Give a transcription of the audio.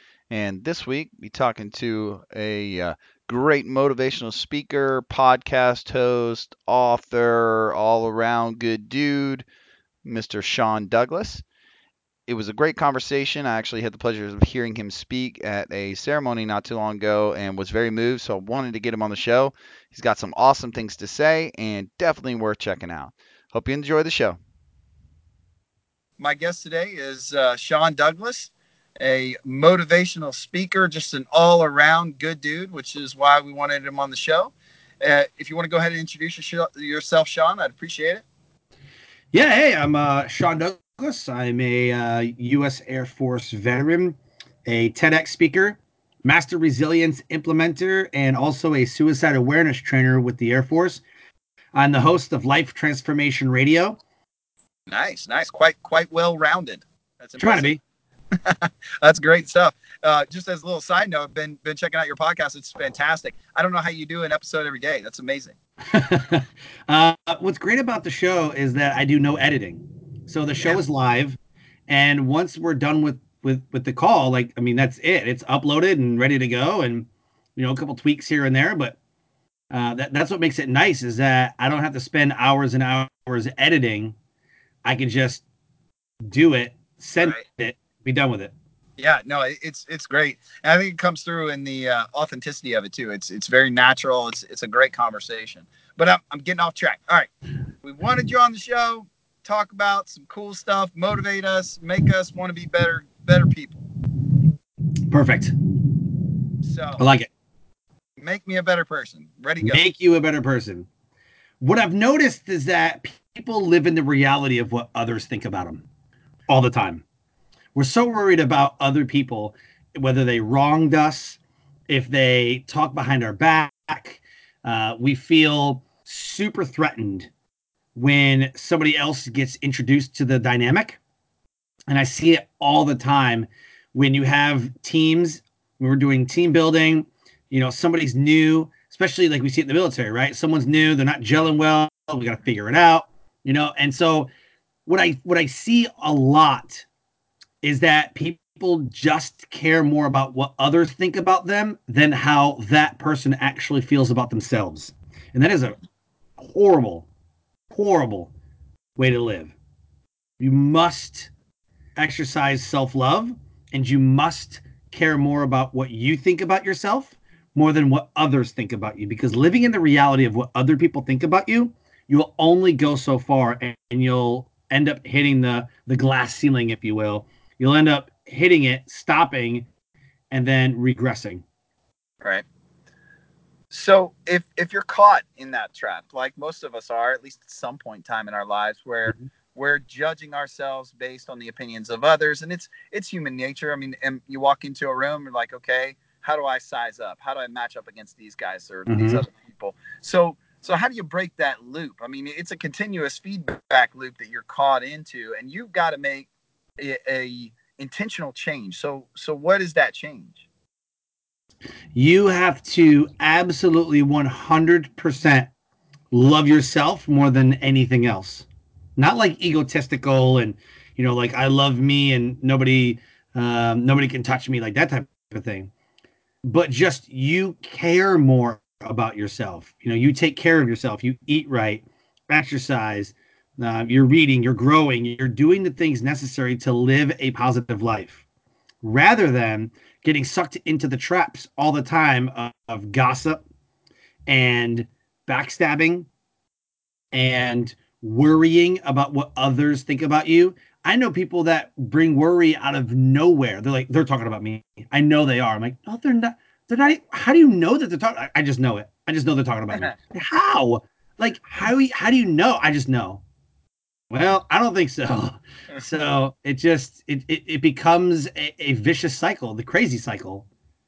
And this week, we talking to a uh, great motivational speaker, podcast host, author, all around good dude, Mr. Sean Douglas. It was a great conversation. I actually had the pleasure of hearing him speak at a ceremony not too long ago and was very moved. So I wanted to get him on the show. He's got some awesome things to say and definitely worth checking out. Hope you enjoy the show. My guest today is uh, Sean Douglas, a motivational speaker, just an all around good dude, which is why we wanted him on the show. Uh, if you want to go ahead and introduce yourself, Sean, I'd appreciate it. Yeah, hey, I'm uh, Sean Douglas. I'm a uh, U.S. Air Force veteran, a TEDx speaker, master resilience implementer, and also a suicide awareness trainer with the Air Force. I'm the host of Life Transformation Radio. Nice, nice, quite quite well rounded. That's impressive. trying to be. That's great stuff. Uh, just as a little side note, I've been been checking out your podcast. It's fantastic. I don't know how you do an episode every day. That's amazing. uh, what's great about the show is that I do no editing. So the show yeah. is live, and once we're done with with with the call, like I mean, that's it. It's uploaded and ready to go, and you know, a couple tweaks here and there, but uh, that that's what makes it nice is that I don't have to spend hours and hours editing. I can just do it, send right. it, be done with it. Yeah, no, it's it's great. And I think it comes through in the uh, authenticity of it too. It's it's very natural. It's it's a great conversation. But I'm I'm getting off track. All right, we wanted you on the show, talk about some cool stuff, motivate us, make us want to be better better people. Perfect. So I like it. Make me a better person. Ready? Go. Make you a better person. What I've noticed is that people live in the reality of what others think about them all the time we're so worried about other people, whether they wronged us, if they talk behind our back. Uh, we feel super threatened when somebody else gets introduced to the dynamic. And I see it all the time when you have teams, when we're doing team building, you know, somebody's new, especially like we see it in the military, right? Someone's new, they're not gelling well, we got to figure it out, you know. And so what I what I see a lot is that people just care more about what others think about them than how that person actually feels about themselves. And that is a horrible, horrible way to live. You must exercise self love and you must care more about what you think about yourself more than what others think about you because living in the reality of what other people think about you you will only go so far and, and you'll end up hitting the the glass ceiling if you will you'll end up hitting it, stopping, and then regressing. Right. So if if you're caught in that trap, like most of us are, at least at some point in time in our lives, where mm-hmm. we're judging ourselves based on the opinions of others, and it's it's human nature. I mean, and you walk into a room, you're like, okay, how do I size up? How do I match up against these guys or mm-hmm. these other people? So so how do you break that loop? I mean, it's a continuous feedback loop that you're caught into, and you've got to make a, a intentional change. So so what is that change? You have to absolutely 100% love yourself more than anything else. Not like egotistical and you know like I love me and nobody um, nobody can touch me like that type of thing. But just you care more about yourself. You know, you take care of yourself. You eat right, exercise, uh, you're reading, you're growing, you're doing the things necessary to live a positive life rather than getting sucked into the traps all the time of, of gossip and backstabbing and worrying about what others think about you. I know people that bring worry out of nowhere. They're like, they're talking about me. I know they are. I'm like, no, they're not. They're not. How do you know that they're talking? I just know it. I just know they're talking about me. How? Like, how? How do you know? I just know. Well, I don't think so. so it just it it, it becomes a, a, vicious cycle, the crazy cycle.